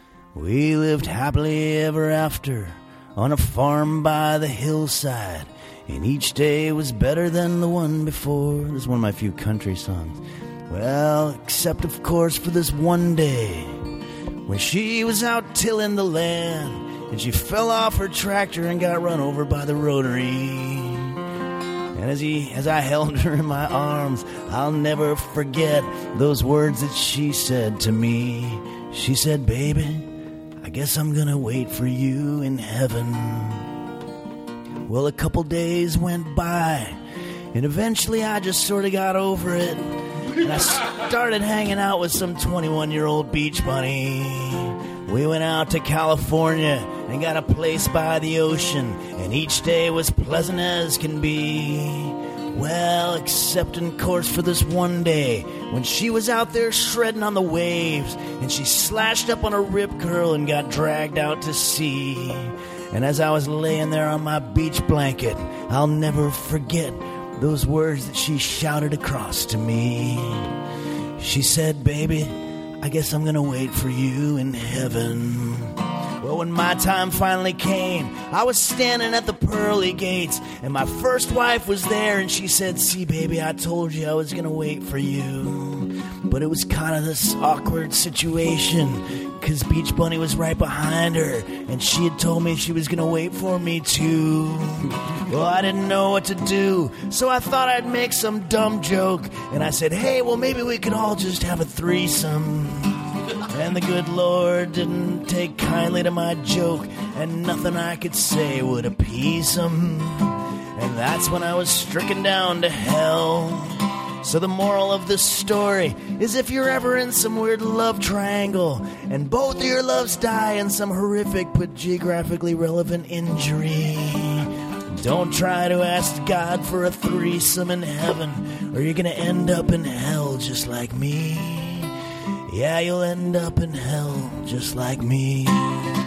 We lived happily ever after on a farm by the hillside, and each day was better than the one before. This is one of my few country songs. Well, except, of course, for this one day when she was out tilling the land and she fell off her tractor and got run over by the rotary. And as he as I held her in my arms, I'll never forget those words that she said to me. She said, "Baby, I guess I'm going to wait for you in heaven." Well, a couple days went by, and eventually I just sort of got over it. And I started hanging out with some 21 year old beach bunny. We went out to California and got a place by the ocean, and each day was pleasant as can be. Well, except in course for this one day when she was out there shredding on the waves and she slashed up on a rip curl and got dragged out to sea. And as I was laying there on my beach blanket, I'll never forget those words that she shouted across to me. She said, Baby, I guess I'm gonna wait for you in heaven. Well, when my time finally came, I was standing at the pearly gates, and my first wife was there, and she said, See, baby, I told you I was gonna wait for you. But it was kind of this awkward situation, because Beach Bunny was right behind her, and she had told me she was gonna wait for me too. Well, I didn't know what to do, so I thought I'd make some dumb joke, and I said, Hey, well, maybe we could all just have a threesome. And the good Lord didn't take kindly to my joke, and nothing I could say would appease him. And that's when I was stricken down to hell. So the moral of this story is if you're ever in some weird love triangle, and both of your loves die in some horrific but geographically relevant injury, don't try to ask God for a threesome in heaven, or you're gonna end up in hell just like me. Yeah, you'll end up in hell just like me.